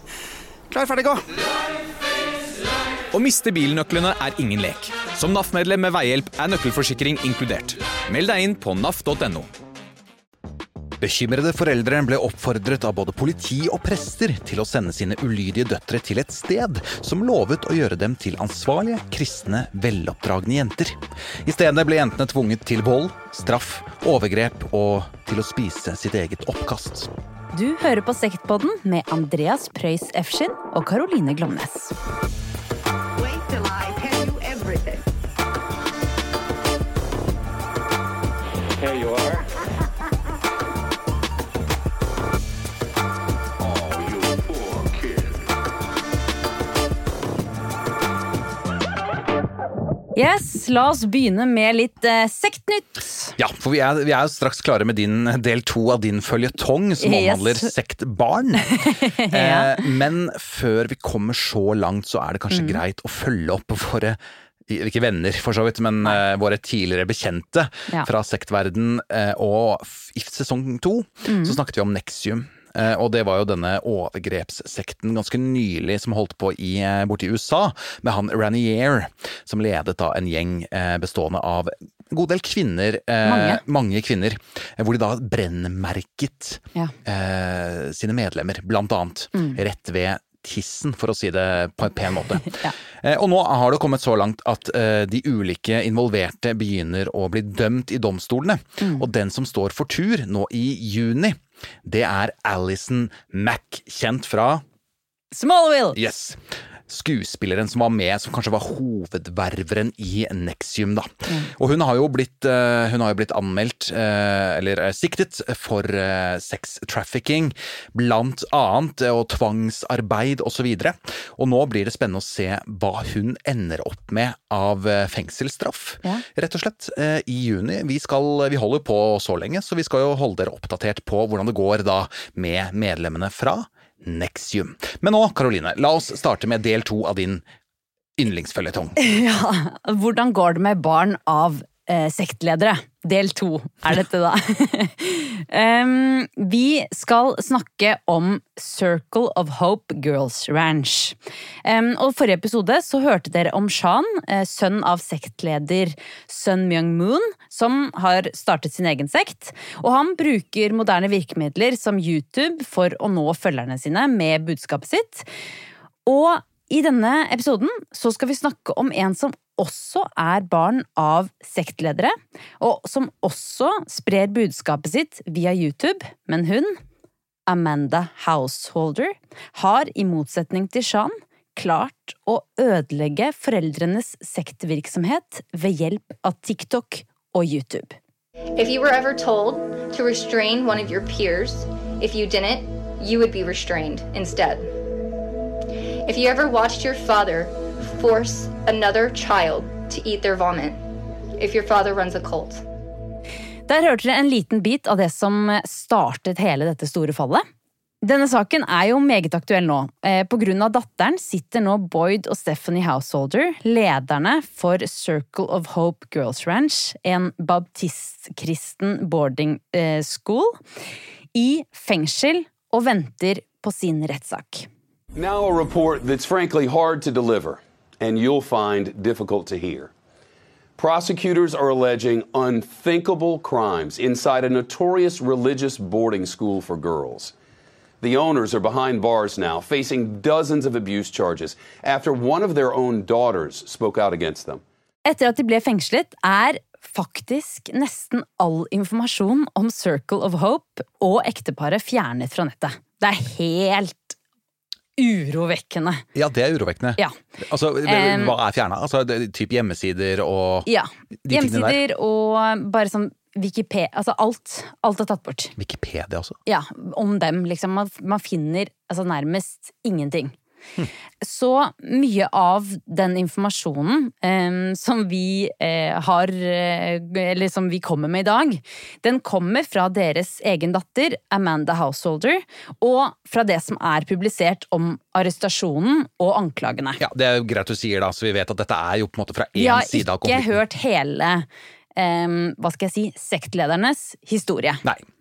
Klar, ferdig, gå! Å miste bilnøklene er ingen lek. Som NAF-medlem med veihjelp er nøkkelforsikring inkludert. Meld deg inn på naf.no. Bekymrede foreldre ble oppfordret av både politi og prester til å sende sine ulydige døtre til et sted som lovet å gjøre dem til ansvarlige, kristne, veloppdragne jenter. I stedet ble jentene tvunget til vold, straff, overgrep og til å spise sitt eget oppkast. Du hører på Sektpodden med Andreas Preus Efskin og Caroline Glomnes. Here you are. Yes, la oss begynne med litt eh, sektnytt. Ja, for vi er, vi er jo straks klare med din del to av din føljetong som Yes. omhandler sektbarn. eh, men før vi kommer så langt, så er det kanskje greit å følge opp våre ikke venner, for så vidt, men eh, våre tidligere bekjente Ja. fra sektverden. Eh, og f- i sesong to så snakket vi om Nexium. Eh, og det var jo denne overgrepssekten ganske nylig som holdt på i, eh, borte i USA, med han Ranier, som ledet da en gjeng eh, bestående av en god del kvinner. Eh, Mange. mange kvinner. Hvor de da brennmerket Ja. eh, sine medlemmer, blant annet. Rett ved tissen, for å si det på en pen måte. Ja. Eh, Og nå har det kommet så langt at de ulike involverte begynner å bli dømt i domstolene. Og den som står for tur nå i juni, det er Alison Mack, kjent fra Smallville! Yes. Skuespilleren som var med, som kanskje var hovedververen i Nexium, da. Og hun har jo blitt, eh, hun har jo blitt anmeldt, eh, eller eh, siktet, for sex trafficking, blant annet, og tvangsarbeid osv. Og, så videre. og nå blir det spennende å se hva hun ender opp med av fengselsstraff, Ja. rett og slett, i juni. Vi, skal, vi holder på så lenge, så vi skal jo holde dere oppdatert på hvordan det går da med medlemmene fra Nexium. Men nå, Karoline, la oss starte med del to av din yndlingsføljetong. Ja, hvordan går det med barn av eh, sektledere? Del to er dette, da. um, vi skal snakke om Circle of Hope Girls Ranch. Um, og Forrige episode så hørte dere om Shan, eh, sønn av sektleder Sun Myung Moon, som har startet sin egen sekt. Og han bruker moderne virkemidler som YouTube for å nå følgerne sine med budskapet sitt. Og i denne episoden så skal vi snakke om en som også er barn av sektledere, og som også sprer budskapet sitt via YouTube, men hun, Amanda Householder, har i motsetning til Shan klart å ødelegge foreldrenes sektvirksomhet ved hjelp av TikTok og YouTube. If you were ever told to restrain one of your peers, if you didn't, you would be restrained instead. If you ever watched your father force another child to eat their vomit, if your father runs a cult. Der hørte dere en liten bit av det som startet hele dette store fallet. Denne saken er jo meget aktuell nå. Eh, På grunn av datteren sitter nå Boyd og Stephanie Householder, lederne for Circle of Hope Girls Ranch, en baptistkristen boarding eh, school, i fengsel og venter på sin rettssak. Now, a report that's frankly hard to deliver and you'll find difficult to hear. Prosecutors are alleging unthinkable crimes inside a notorious religious boarding school for girls. The owners are behind bars now, facing dozens of abuse charges after one of their own daughters spoke out against them. Etter at de ble fengslet, er faktisk nesten all informasjon om Circle of Hope og ekteparet fjernet fra nettet. Det er helt urovekkende. Ja, det er urovekkende. Ja. Altså, hva er fjerna? Altså, typ hjemmesider og Ja. de tingene der. Hjemmesider og bare sånn Wikipedia Altså alt. Alt er tatt bort. Wikipedia også. Ja, om dem, liksom. Man, man finner altså nærmest ingenting. Så mye av den informasjonen eh, som vi eh, har eh, Eller som vi kommer med i dag, den kommer fra deres egen datter, Amanda Householder, og fra det som er publisert om arrestasjonen og anklagene. Ja, Det er jo greit du sier, da, så vi vet at dette er jo på en måte fra én har side av ikke hørt hele eh, hva skal jeg si, sektledernes historie. Nei,